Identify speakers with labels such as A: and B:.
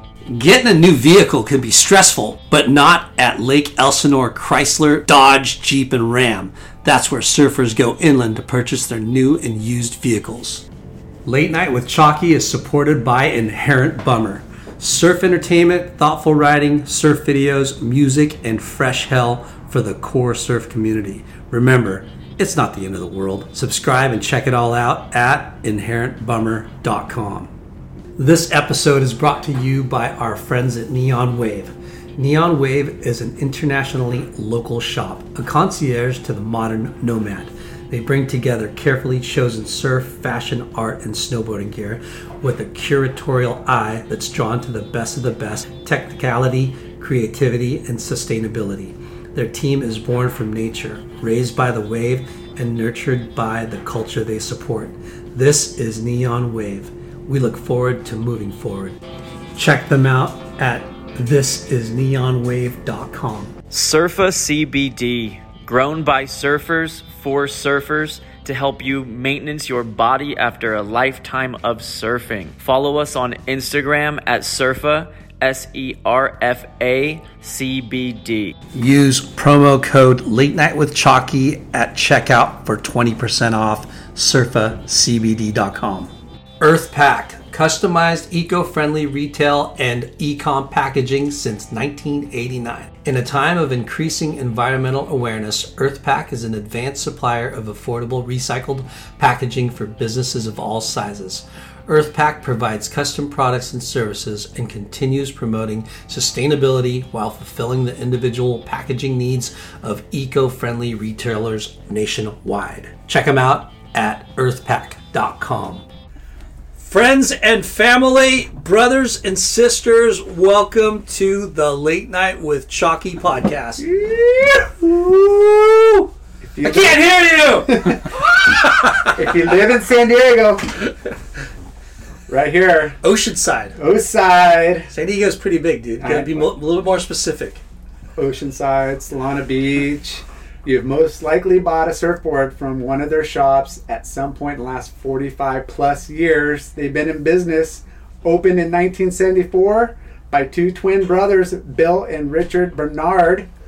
A: Getting a new vehicle can be stressful, but not at Lake Elsinore Chrysler, Dodge, Jeep, and Ram. That's where surfers go inland to purchase their new and used vehicles. Late Night with Chalky is supported by Inherent Bummer. Surf entertainment, thoughtful writing, surf videos, music, and fresh hell for the core surf community. Remember, it's not the end of the world. Subscribe and check it all out at inherentbummer.com. This episode is brought to you by our friends at Neon Wave. Neon Wave is an internationally local shop, a concierge to the modern nomad. They bring together carefully chosen surf, fashion, art, and snowboarding gear with a curatorial eye that's drawn to the best of the best technicality, creativity, and sustainability. Their team is born from nature, raised by the wave, and nurtured by the culture they support. This is Neon Wave. We look forward to moving forward. Check them out at thisisneonwave.com.
B: Surfa CBD, grown by surfers for surfers to help you maintenance your body after a lifetime of surfing. Follow us on Instagram at Surfa, S E R F A C B D.
A: Use promo code Late Night with Chalky at checkout for 20% off surfacbd.com. Earth Pack, customized eco friendly retail and e com packaging since 1989. In a time of increasing environmental awareness, Earth Pack is an advanced supplier of affordable recycled packaging for businesses of all sizes. EarthPack provides custom products and services and continues promoting sustainability while fulfilling the individual packaging needs of eco friendly retailers nationwide. Check them out at earthpack.com. Friends and family, brothers and sisters, welcome to the Late Night with Chalky podcast.
C: If you,
A: I can't hear you!
C: if you live in San Diego, right here,
A: Oceanside.
C: Oathside,
A: San Diego's pretty big, dude. Gotta be mo- a little bit more specific.
C: Oceanside, Solana Beach, you've most likely bought a surfboard from one of their shops at some point in the last 45 plus years. They've been in business, opened in 1974 by two twin brothers, Bill and Richard Bernard.